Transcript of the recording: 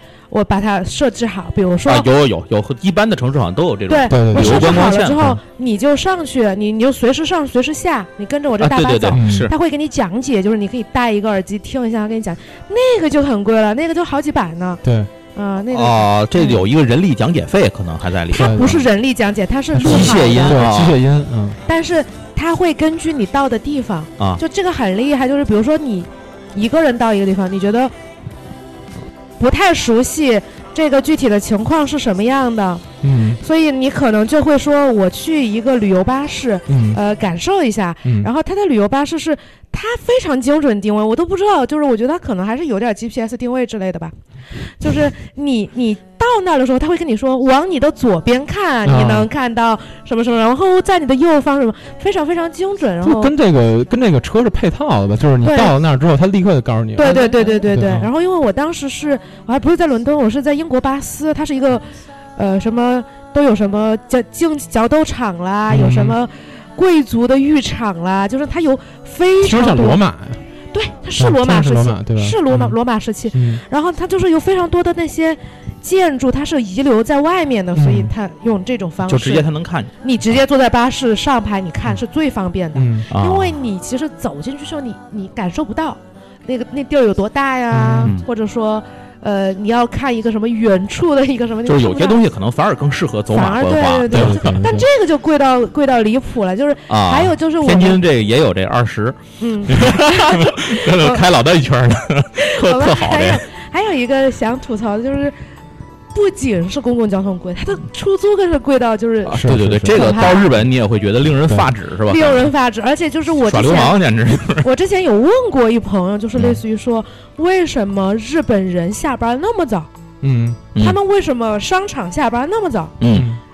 我把它设置好，比如说。啊，有有有有，一般的城市好像都有这种对，对对我对设置观光好了线之后嗯，你就上去，你你就随时上随时下，你跟着我这啊，大对巴对走，对， 是他会给你讲解，就是你可以戴一个耳机听一下，他给你讲，那个就很贵了，那个就好几百呢，对，啊、那个、啊，这有一个人力讲解费可能还在里对边。它不是人力讲解，它是录机好械音的，对啊机械音，嗯，但是它会根据你到的地方啊就这个很厉害，就是比如说你一个人到一个地方，你觉得不太熟悉这个具体的情况是什么样的，嗯所以你可能就会说我去一个旅游巴士，嗯呃，感受一下，嗯，然后它的旅游巴士是它非常精准定位，我都不知道，就是我觉得它可能还是有点 GPS 定位之类的吧。就是你你到那儿的时候，他会跟你说往你的左边看，啊你能看到什么什么，然后在你的右方什么，非常非常精准。然就后跟这个跟这个车是配套的吧？就是你对到了那儿之后，他立刻就告诉你。对对对对对对对啊。然后因为我当时是我还不是在伦敦，我是在英国巴斯，它是一个呃什么都有什么角竞角斗场啦，有什嗯么贵族的浴场啦，就是它有非听着像常多罗马呀，对，它是罗啊马听时期着是罗马，对吧是罗马嗯罗马时期。嗯，然后它就是有非常多的那些建筑，它是遗留在外面的，所以嗯它用这种方式，就直接他能看见你直接坐在巴士上排，你看是最方便的，嗯啊，因为你其实走进去之后，你你感受不到那个那地儿有多大呀，嗯或者说呃你要看一个什么远处的一个什么，就是有些西东西可能反而更适合走反马而观对花，对吧对对但这个就贵到贵到离谱了，就是啊，还有就是我天津们这也有这二 十，嗯。开老大一圈儿呢，特我 们特好还这有还有一个想吐槽的就是，不仅是公共交通贵，它 的出租更是贵到就是是对对对，是这个可怕到日本你也会觉得令人发指，啊是吧？令人发指。而且就是我耍之流前氓嗯简直是！我之前有问过一朋友，就是类似于说，为什么日本人下班那么早？嗯嗯他们为什么商场下班那么早？嗯，